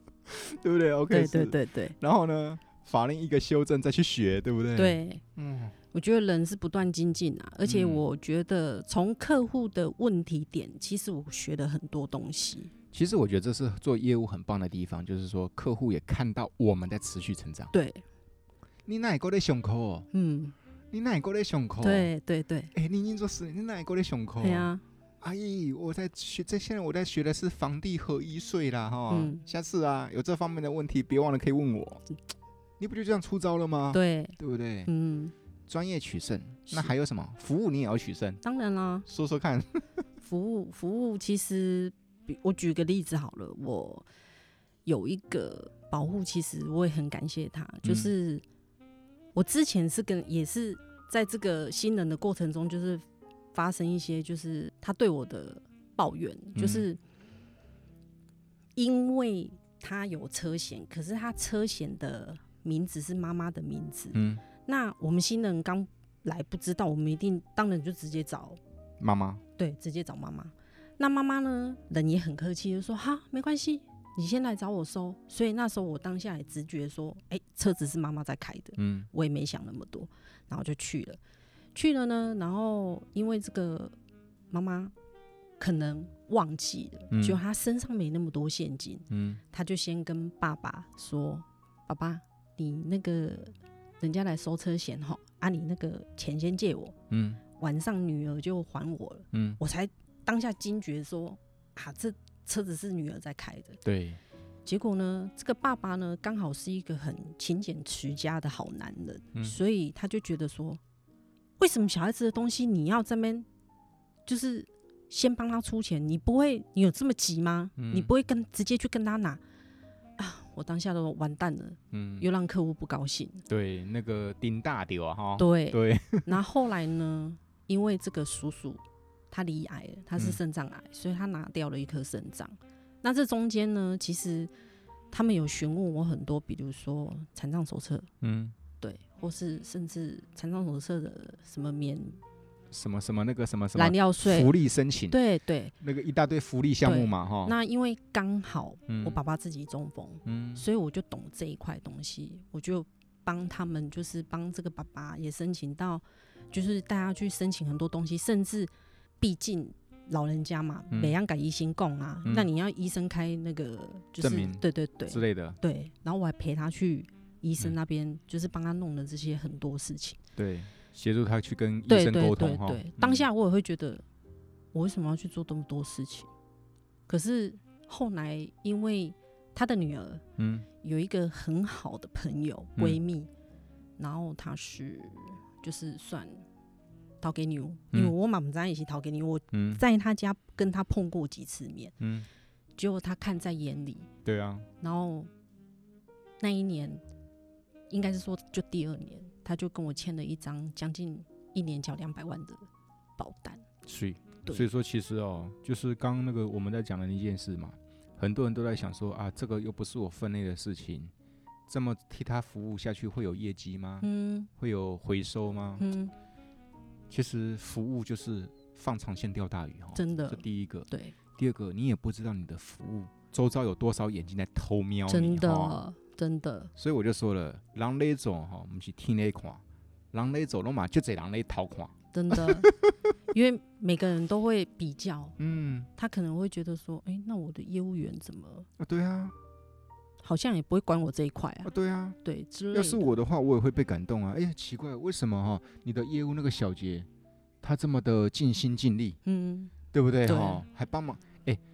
对不对？OK，对，是对，对，对，然后呢，法令一个修正再去学，对不对？，对。嗯，我觉得人是不断精进啊，而且嗯我觉得从客户的问题点，其实我学了很多东西。其实我觉得这是做业务很棒的地方，就是说客户也看到我们在持续成长。对，你哪个在胸口哦？嗯，你哪个在胸口？，对对对，哎，哦你已经做十年，你哪个在胸口？对。啊，哦阿姨，我在学这现在我在学的是房地合一税啦，哈、嗯下次啊有这方面的问题，别忘了可以问我。你不就这样出招了吗？对，对不对？嗯，专业取胜，那是还有什么服务你也要取胜？当然啦，说说看，服务服务其实比，我举个例子好了，我有一个保护，其实我也很感谢他，就嗯是我之前是跟也是在这个新人的过程中，就是发生一些就是他对我的抱怨，就嗯是因为他有车险，可是他车险的名字是妈妈的名字，嗯，那我们新人刚来不知道，我们一定当然就直接找妈妈，对，直接找妈妈。那妈妈呢，人也很客气，就说哈，没关系，你先来找我收。所以那时候我当下也直觉说，哎、车子是妈妈在开的，嗯我也没想那么多，然后就去了。去了呢，然后因为这个妈妈可能忘记了，嗯就她身上没那么多现金，嗯她就先跟爸爸说：“爸爸，你那个人家来收车钱哈，啊，你那个钱先借我，嗯晚上女儿就还我了，嗯，我才当下惊觉说啊，这车子是女儿在开的。对，结果呢，这个爸爸呢，刚好是一个很勤俭持家的好男人，嗯所以他就觉得说，为什么小孩子的东西你要这边就是先帮他出钱？你不会，你有这么急吗？嗯你不会跟直接去跟他拿啊？我当下都完蛋了，嗯，又让客户不高兴。对那个丁大丢啊哈，对，对，然后后来呢，因为这个叔叔他罹癌了，他是嗯肾脏癌，所以他拿掉了一颗肾脏。那这中间呢，其实他们有询问我很多，比如说残障手册，嗯，对，或是甚至残障手册的什么免什么什么那个什么什燃么料税福，利申请，对对。那个一大堆福利项目对嘛哈，那因为刚好嗯我爸爸自己中风，嗯所以我就懂这一块东西，我就帮他们，就是帮这个爸爸也申请到，就是大家去申请很多东西，甚至毕竟老人家嘛，嗯每样改医生供啊，嗯那你要医生开那个就是证明对对对之类的，对，然后我还陪他去医生嗯那边，就是帮他弄了这些很多事情，对，协助他去跟医对生对沟对通哈对，，嗯当下我也会觉得，我为什么要去做这么多事情？可是后来因为他的女儿。嗯有一个很好的朋友嗯闺蜜，然后她是就是算逃给你，哦嗯因为我妈妈在一起逃给你，我嗯在她家跟她碰过几次面，嗯，结果她看在眼里，对啊，然后那一年应该是说就第二年，她就跟我签了一张将近一年缴两百万的保单，所以对所以说其实哦，就是刚刚那个我们在讲的那件事嘛，很多人都在想说啊，这个又不是我分内的事情，这么替他服务下去会有业绩吗？嗯会有回收吗？嗯，其实服务就是放长线钓大鱼哈、真哦这的第一个，对，第二个你也不知道你的服务周遭有多少眼睛在偷瞄你，真哈的真的，所以我就说了，人咧走哈，我们去听咧看，人咧走，拢嘛就这人咧偷看。真的， 因为每个人都会比较，嗯，他可能会觉得说，哎、那我的业务员怎么啊对啊，好像也不会管我这一块啊啊？对啊。对，之类的。要是我的话，我也会被感动啊。哎呀，奇怪，为什么哈、你的业务那个小杰，他这么的尽心尽力，嗯，对不对哈、对还帮忙。哎，